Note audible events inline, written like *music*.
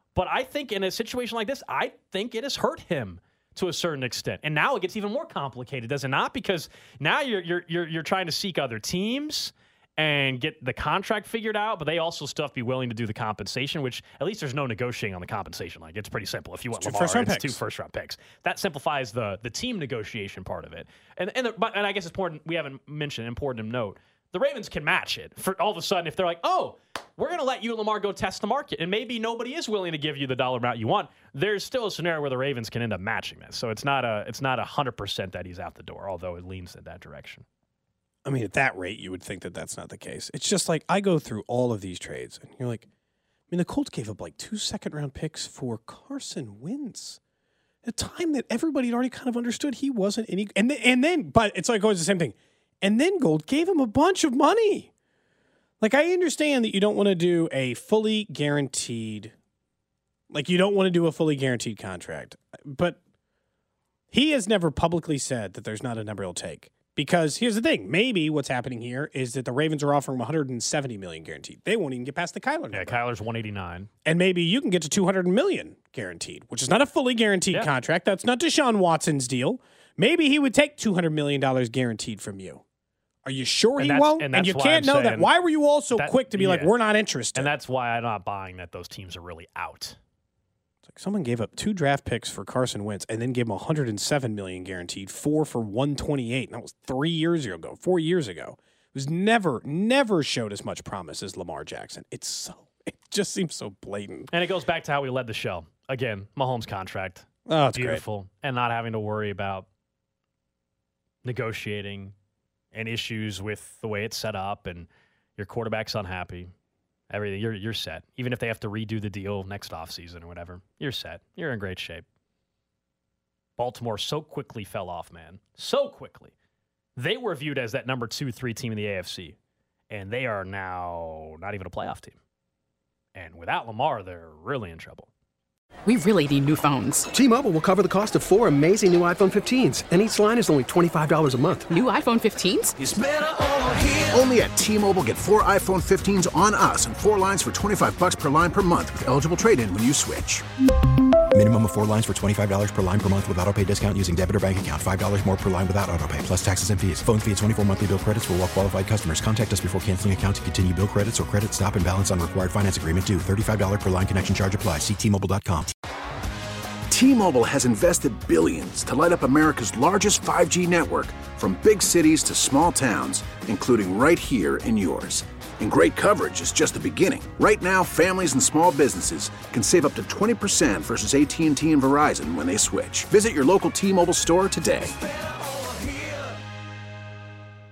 But I think in a situation like this, I think it has hurt him to a certain extent, and now it gets even more complicated, does it not? Because now you're you're you're, you're trying to seek other teams. And get the contract figured out, but they also still have to be willing to do the compensation, which at least there's no negotiating on the compensation. Like it's pretty simple. If you want two Lamar, first-round it's picks. two first round picks. That simplifies the the team negotiation part of it. And and the, but and I guess it's important we haven't mentioned important to note. The Ravens can match it. For all of a sudden, if they're like, "Oh, we're going to let you and Lamar go test the market," and maybe nobody is willing to give you the dollar amount you want, there's still a scenario where the Ravens can end up matching this. So it's not a it's not a hundred percent that he's out the door, although it leans in that direction. I mean, at that rate, you would think that that's not the case. It's just like I go through all of these trades, and you're like, I mean, the Colts gave up like two second round picks for Carson Wentz. A time that everybody had already kind of understood he wasn't any. And then, and then, but it's like always the same thing. And then Gold gave him a bunch of money. Like, I understand that you don't want to do a fully guaranteed, like, you don't want to do a fully guaranteed contract. But he has never publicly said that there's not a number he'll take. Because here's the thing, maybe what's happening here is that the Ravens are offering 170 million guaranteed. They won't even get past the Kyler number. Yeah, Kyler's 189. And maybe you can get to 200 million guaranteed, which is not a fully guaranteed Yeah. contract. That's not Deshaun Watson's deal. Maybe he would take 200 million dollars guaranteed from you. Are you sure And he won't? and And, you can't I'm know that. Why were you all so that- quick to be like, we're not interested? And that's why I'm not buying that those teams are really out. Like someone gave up two draft picks for Carson Wentz and then gave him 107 million guaranteed, four for 128. And that was three years ago, four years ago. It was never, never showed as much promise as Lamar Jackson. It's so, *laughs* it just seems so blatant. And it goes back to how we led the show. Again, Mahomes' contract. Oh, it's great. beautiful. And not having to worry about negotiating and issues with the way it's set up and your quarterback's unhappy. Everything you're you're set. Even if they have to redo the deal next offseason or whatever, you're set. You're in great shape. Baltimore so quickly fell off, man. So quickly. They were viewed as that number two, three team in the AFC. And they are now not even a playoff team. And without Lamar, they're really in trouble. We really need new phones. T-Mobile will cover the cost of four amazing new iPhone 15s, and each line is only $25 a month. New iPhone 15s? Only at T-Mobile get four iPhone 15s on us and four lines for 25 bucks per line per month with eligible trade-in when you switch. Minimum of four lines for $25 per line per month with auto pay discount using debit or bank account. $5 more per line without auto pay, plus taxes and fees. Phone fee at 24 monthly bill credits for all well qualified customers. Contact us before canceling account to continue bill credits or credit stop and balance on required finance agreement due. $35 per line connection charge apply. Ctmobile.com. T-Mobile has invested billions to light up America's largest 5G network from big cities to small towns, including right here in yours. And great coverage is just the beginning. Right now, families and small businesses can save up to 20% versus AT&T and Verizon when they switch. Visit your local T-Mobile store today.